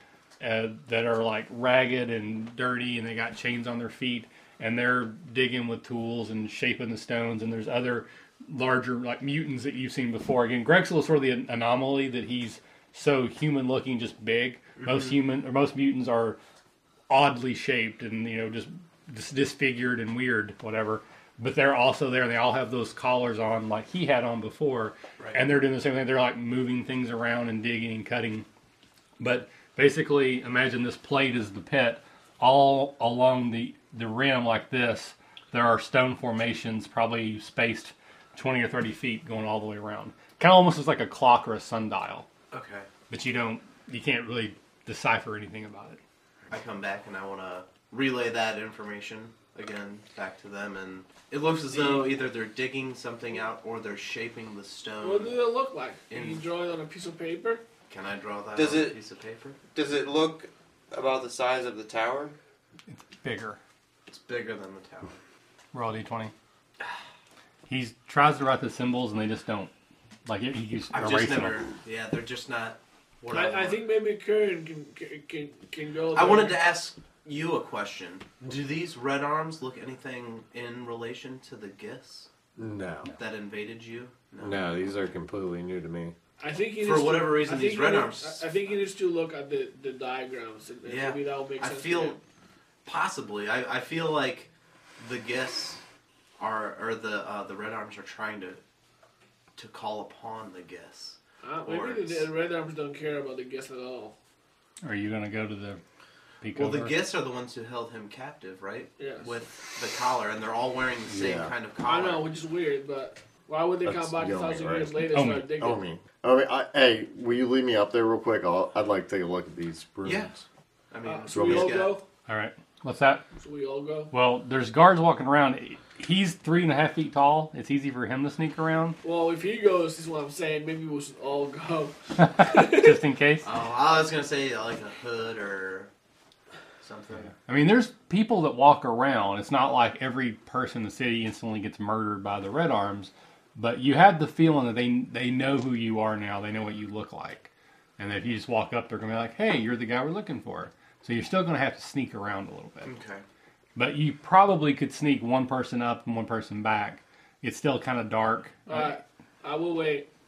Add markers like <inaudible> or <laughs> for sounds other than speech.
uh, that are like ragged and dirty, and they got chains on their feet, and they're digging with tools and shaping the stones. And there's other larger like mutants that you've seen before. Again, Grexel is sort of the an- anomaly that he's so human looking, just big. Most human or most mutants are oddly shaped and you know just dis- disfigured and weird, whatever. But they're also there, and they all have those collars on, like he had on before, and they're doing the same thing. They're like moving things around and digging and cutting. But basically, imagine this plate is the pit. All along the, the rim, like this, there are stone formations, probably spaced 20 or 30 feet, going all the way around. Kind of almost as like a clock or a sundial, okay. but you don't, you can't really decipher anything about it. I come back and I want to relay that information again back to them, and it looks as though either they're digging something out or they're shaping the What do they stone. look like? Can In- you draw it on a piece of paper? Can I draw that Does on a it- piece of paper? Does it look about the size of the tower? Bigger. It's bigger than the tower. Roll a d20. He tries to write the symbols and they just don't. Like, he he keeps I've just erasing never. them. Yeah, they're just not. What I, I, I want. think maybe Karen can can can, can go. I there. wanted to ask you a question. Do these red arms look anything in relation to the Gis No. that invaded you? No, these are completely new to me. I think he For needs to- whatever reason, I think these he red need- arms- I I think he needs to look at the, the diagrams. And and Yeah. Maybe that will make I sense. to feel him. possibly. I, I feel like the Gis are or the uh, the Red Arms are trying to to call upon the Gis. Uh, maybe words. the, the red arms don't care about the guess at all. Are you going to go to the peak Well, the over? Gis are the ones who held him captive, right? Yes. With the collar, and they're all wearing the same Yeah. kind of I collar. know, which is weird, but why would they That's come back a Yomi, thousand right? years later Omi. and start digging? Oh me. Oh, I, I, hey, will you leave me up there real quick? I'll, I'd like to take a look at these rooms. Yeah. I mean, Uh, so we Yomi. all he's got- go. All right. What's that? So we all go. Well, there's guards walking around. He's three and a half feet tall. It's easy for him to sneak around, Well, if he goes, is what I'm saying. Maybe we should all go. <laughs> just in case. Oh, I was gonna say like a hood or something. I mean, there's people that walk around. It's not like every person in the city instantly gets murdered by the Red Arms, but you have the feeling that they they know who you are now. They know what you look like, and if you just walk up, they're gonna be like, "Hey, you're the guy we're looking for." So you're still gonna have to sneak around a little bit. Okay. But you probably could sneak one person up and one person back. It's still kind of dark. All right, I will wait.